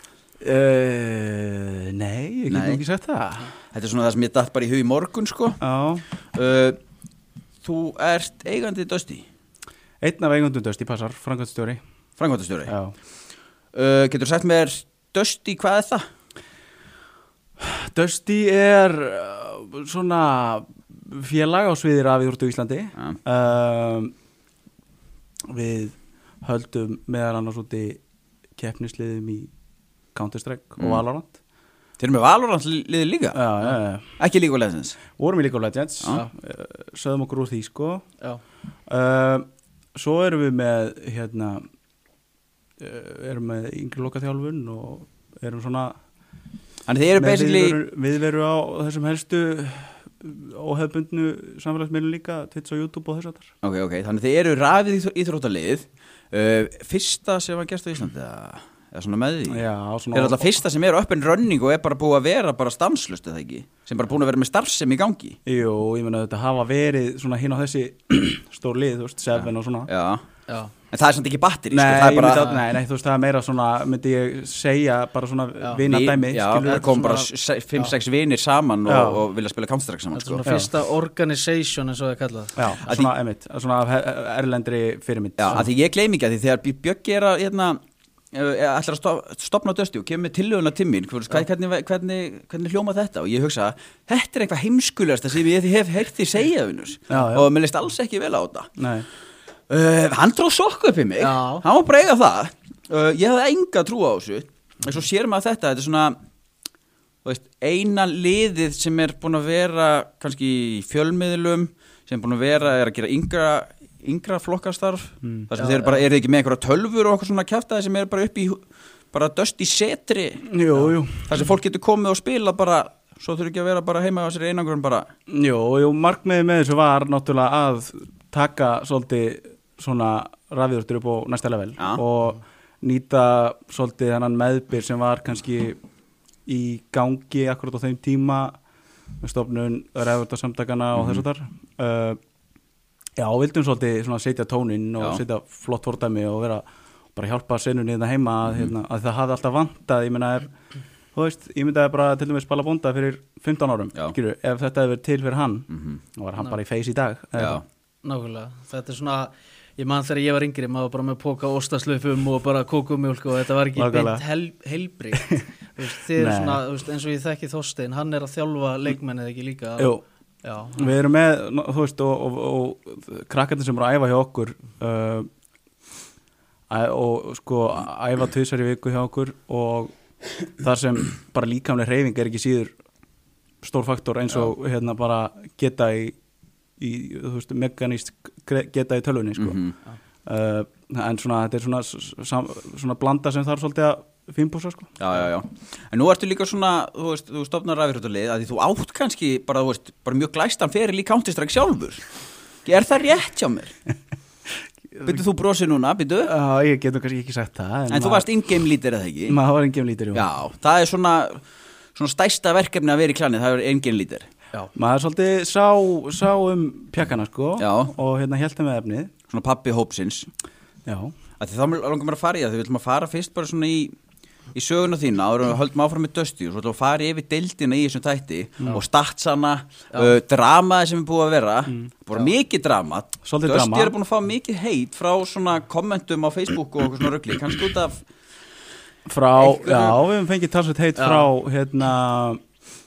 Uh, nei, ég get Nei. nú ekki sagt það Þetta er svona það sem ég datt bara í hug í morgun, sko. Já, Uh, þú ert eigandi Dösti, einn af eigundum Dusty Passar, frangatstjóri frangvandastjóri. Já, Uh, getur sagt mér, Dösti, hvað er það? Dusty er uh, svona félag á sviði rafiðurtu í Íslandi Já. um, Við höldum meðal annars úti keppnisliðum í Counter-Strike Mm. og Valorant Þeir eru með Valorant liði líka, Já, já, já, ekki líka leðsins. vorum í League of Legends Já. uh, Sögðum okkur úr því sko Já, uh, Svo erum við með hérna uh, erum með yngri lokaþjálfun og erum svona Þannig þeir eru með basically... viðveru- viðveru á þessum helstu óhefbundnu samfélagsmiðlum líka Twitch og YouTube og þess að þar Ok, ok, þannig þið eru rafið íþró- íþróttalið uh, Fyrsta sem var gert á Íslandi eða, eða svona með því Já, Þeir eru alltaf fyrsta sem er upp en running og er bara búið að vera bara stanslust eða ekki sem bara búin að vera með starfsem í gangi Jú, ég meina þetta hafa verið svona hinn á þessi stór lið, þú veist, Seven og svona Já, já, en það er samt ekki batteri Nei, sko, það ég er bara myndi að, nei, nei, þú veist, það er meira svona, myndi ég segja, bara svona Já. vinadæmi Já, skilurðu? það kom bara svona- 5-6 vinir saman Já. og, og vilja spila Counter-Strike þetta saman er svona sko. fyrsta organization eins og það er kallað Já, Að svona, emitt, svona af he- erlendri fyrirmynd Já, að því ég gleym ekki að því þegar Bj- Bjöggi er að hérna, eh, ætlar að stof- stofna dösti og kemur með tillöguna til mín hvers, hvernig, hvernig, hvernig hljóma þetta og ég hugsa þetta er eitthvað heimskulegasta sem ég hef heyrt því segja vinnus Já, já. og mér leist alls ekki vel á þetta Nei, uh, hann tróð sokku upp í mig Já. hann var breyga það uh, ég hafði enga trú á þessu en svo sér maður þetta, þetta er svona þú veist, eina liðið sem er búin að vera kannski í fjölmiðlum sem er búin að vera, er að gera yngra yngra flokkastarf þar sem Hmm. Já, þeir bara, eru ekki með einhverja tölfur og okkur svona kjaftaði sem er bara upp í bara döst í setri jú, jú þar sem fólk getur komið og spila bara svo þurfi ekki að vera bara heima á sér einangur en bara Jú, jú, markmiðið með þessu var náttúrulega að taka svolítið svona rafiðurtur upp á næsta level Já. og nýta svolítið hennan meðbyr sem var kannski í gangi akkurat á þeim tíma með stofnun rafiðurtarsamtakana og Mhm. þess og þar uh, Já, vildum svolítið svona setja tóninn og Já. setja flott fordæmi og vera bara hjálpa senunni þetta heima að, Mhm. hérna, að það hafði alltaf vantað, ég meina er þú veist, ég myndaði bara til dæmis Balla Bonda fyrir 15 árum, Já. Mhm. skilur, ef þetta hefði verið til fyrir hann, þá var hann bara í face í dag já, eða eitthvað. Nákvæmlega, þetta er svona Ég man þegar ég var yngri, maður var bara með póka ostaslöfum og bara kókumjólk og þetta var ekki Nákvæmlega. beint hel, heilbríkt Þú veist, Þið er Nei. svona, þú veist, eins og ég þekki Þorstein, hann er að þjálfa leikmennið ekki líka Jú, Já, við erum með, ná- þú veist, og, og, og krakkarnir sem eru að æfa hjá okkur uh, æ- og sko æfa tvisar í viku hjá okkur og þar sem bara líkamlega reyfing er ekki síður stór faktor eins og hérna bara geta í, í þú veist, meganist geta í tölvunni, sko mhm. uh, en svona þetta er svona, s- sam, svona blanda sem þarf svolítið að finnbúsa sko. Já, já, já. En nú ertu líka svona, þú veist, þú stopnar rafirhjóttalið að því þú átt kannski bara, þú veist, bara mjög glæstan feril í Counter-Strike sjálfur. Er það rétt hjá mér? Byttu þú brosið núna, byttu? uh, ég getum kannski ekki sagt það En þú varst in-game lítir eða ekki? maður var engem lítur jú. Já, það er svona, svona stæsta verkefni að vera í klanið, það er in-game lítir. já, maður svolítið sá, sá um pjakkana sko, Já. og hérna heldur með efnið Svona pappi hópsins. já, Að því þá mig- langar mér að fara í það, því við ætlum að fara fyrst bara svona í, í söguna þína, áður en við höldum áfram með Dusty og svo ætlum við að fara yfir deildina í þessum tætti og statsana, uh, dramaði sem er búið að vera, bara mikið drama. Svolítið Dusty drama. er búin að fá mikið heit frá svona kommentum á Facebook og okkur svona rugli, kannski út af, frá, Einhverju- já við höfum fengið talsveit heit Já. frá hérna